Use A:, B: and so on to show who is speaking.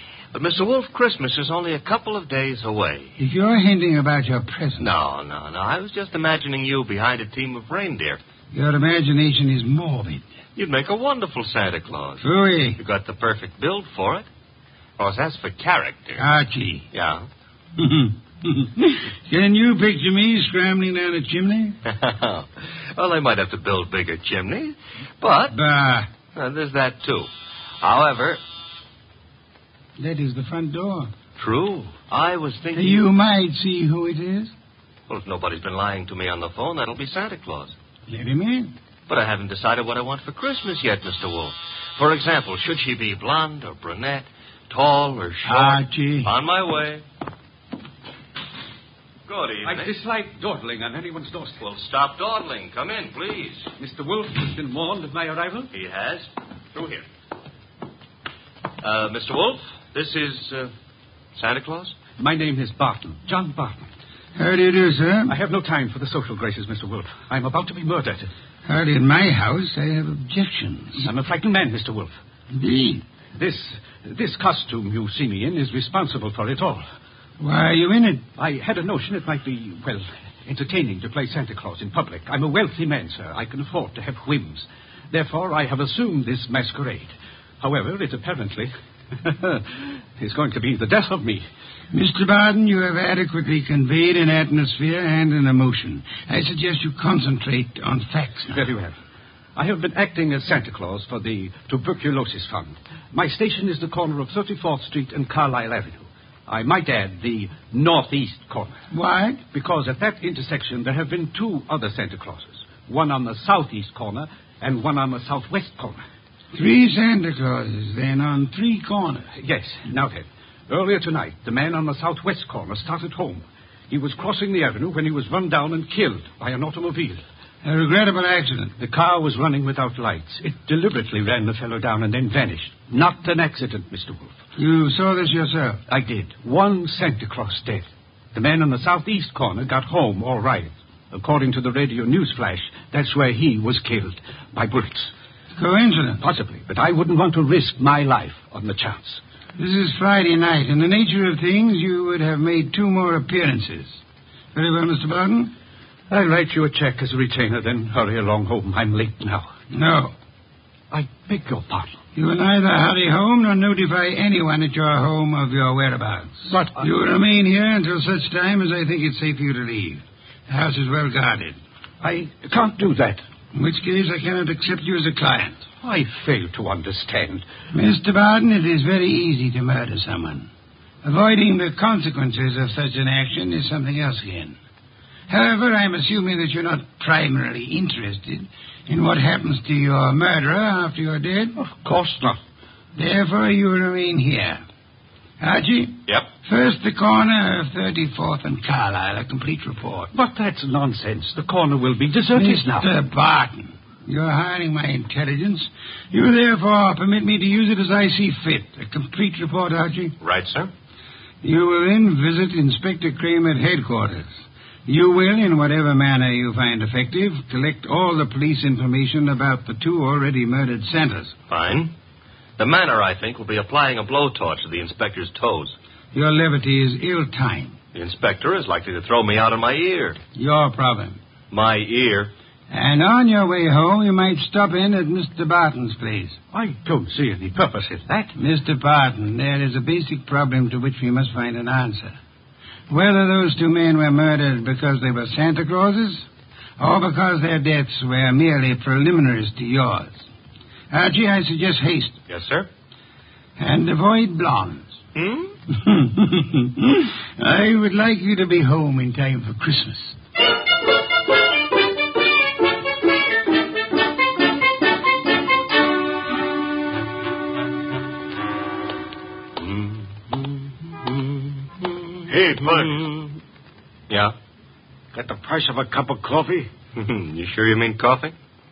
A: but Mr. Wolf, Christmas is only a couple of days away.
B: If you're hinting about your present,
A: No, no, no. I was just imagining you behind a team of reindeer.
B: your imagination is morbid.
A: You'd make a wonderful Santa Claus.
B: Fooey,
A: You got the perfect build for it. Of course, that's for character.
B: Archie.
A: Yeah.
B: Can you picture me scrambling down a chimney?
A: well, they might have to build bigger chimneys, but
B: Bah,
A: uh, there's that too. However,
B: that is the front door.
A: true. I was thinking.
B: You might see who it is.
A: Well, if nobody's been lying to me on the phone, that'll be Santa Claus.
B: Let him in.
A: But I haven't decided what I want for Christmas yet, Mr. Wolf. For example, should she be blonde or brunette, tall or short?
C: Ah,
B: Archie.
A: On my way. Good evening.
C: I dislike dawdling on anyone's doorstep.
A: Well, stop dawdling. Come in, please.
C: Mr. Wolf has been warned of my arrival.
A: He has. Through here. Uh, Mr. Wolf, this is uh, Santa Claus.
C: My name is Barton, John Barton.
B: How do you do, sir?
C: I have no time for the social graces, Mr. Wolf. I'm about to be murdered.
B: Hardly in my house. I have objections.
C: I'm a frightened man, Mr. Wolf.
B: Indeed.
C: This, this costume you see me in is responsible for it all.
B: Why are you in it?
C: I had a notion it might be, well, entertaining to play Santa Claus in public. I'm a wealthy man, sir. I can afford to have whims. Therefore, I have assumed this masquerade. However, it apparently is going to be the death of me.
B: Mr. Barden, you have adequately conveyed an atmosphere and an emotion. I suggest you concentrate on facts now.
C: Very well. I have been acting as Santa Claus for the Tuberculosis Fund. My station is the corner of 34th Street and Carlisle Avenue. I might add the northeast corner.
B: Why?
C: Because at that intersection there have been two other Santa Clauses, one on the southeast corner and one on the southwest corner.
B: Three Santa Clauses, then, on three corners.
C: Yes, now then. Earlier tonight, the man on the southwest corner started home. He was crossing the avenue when he was run down and killed by an automobile.
B: A regrettable accident.
C: The car was running without lights. It deliberately ran the fellow down and then vanished. Not an accident, Mr. Wolf.
B: You saw this yourself.
C: I did. One Santa Claus dead. The man on the southeast corner got home all right. According to the radio news flash, that's where he was killed by bullets.
B: Coincidence.
C: Possibly, but I wouldn't want to risk my life on the chance.
B: This is Friday night. In the nature of things, you would have made two more appearances. Very well, Mr. Barton?
C: I'll write you a check as a retainer, then hurry along home. I'm late now.
B: No.
C: I beg your pardon.
B: You will neither hurry home nor notify anyone at your home of your whereabouts.
C: But I-
B: you will remain here until such time as I think it's safe for you to leave. The house is well guarded.
C: I can't do that.
B: In which case, I cannot accept you as a client.
C: I fail to understand.
B: Mr. Barton, it is very easy to murder someone. Avoiding the consequences of such an action is something else again. However, I'm assuming that you're not primarily interested in what happens to your murderer after you're dead.
C: Of course not.
B: Therefore, you will remain here. Archie?
A: Yep.
B: First, the corner of 34th and Carlisle, a complete report.
C: But that's nonsense. The corner will be deserted now.
B: Mr. Barton, you're hiring my intelligence. You therefore permit me to use it as I see fit. A complete report, Archie.
A: Right, sir.
B: You will then visit Inspector Crane at headquarters. You will, in whatever manner you find effective, collect all the police information about the two already murdered Santas.
A: Fine. The manner, I think, will be applying a blowtorch to the inspector's toes.
B: Your levity is ill-timed.
A: The inspector is likely to throw me out of my ear.
B: Your problem.
A: My ear?
B: And on your way home, you might stop in at Mr. Barton's place.
C: I don't see any purpose in that.
B: Mr. Barton, there is a basic problem to which we must find an answer. Whether those two men were murdered because they were Santa Clauses or because their deaths were merely preliminaries to yours. Archie, I suggest haste
A: Yes, sir.
B: and avoid blondes.
A: Hmm?
B: I would like you to be home in time for Christmas.
D: Hey, Bud.
A: Hmm. Yeah.
D: Got the price of a cup of coffee?
A: Hmm, you sure you mean coffee?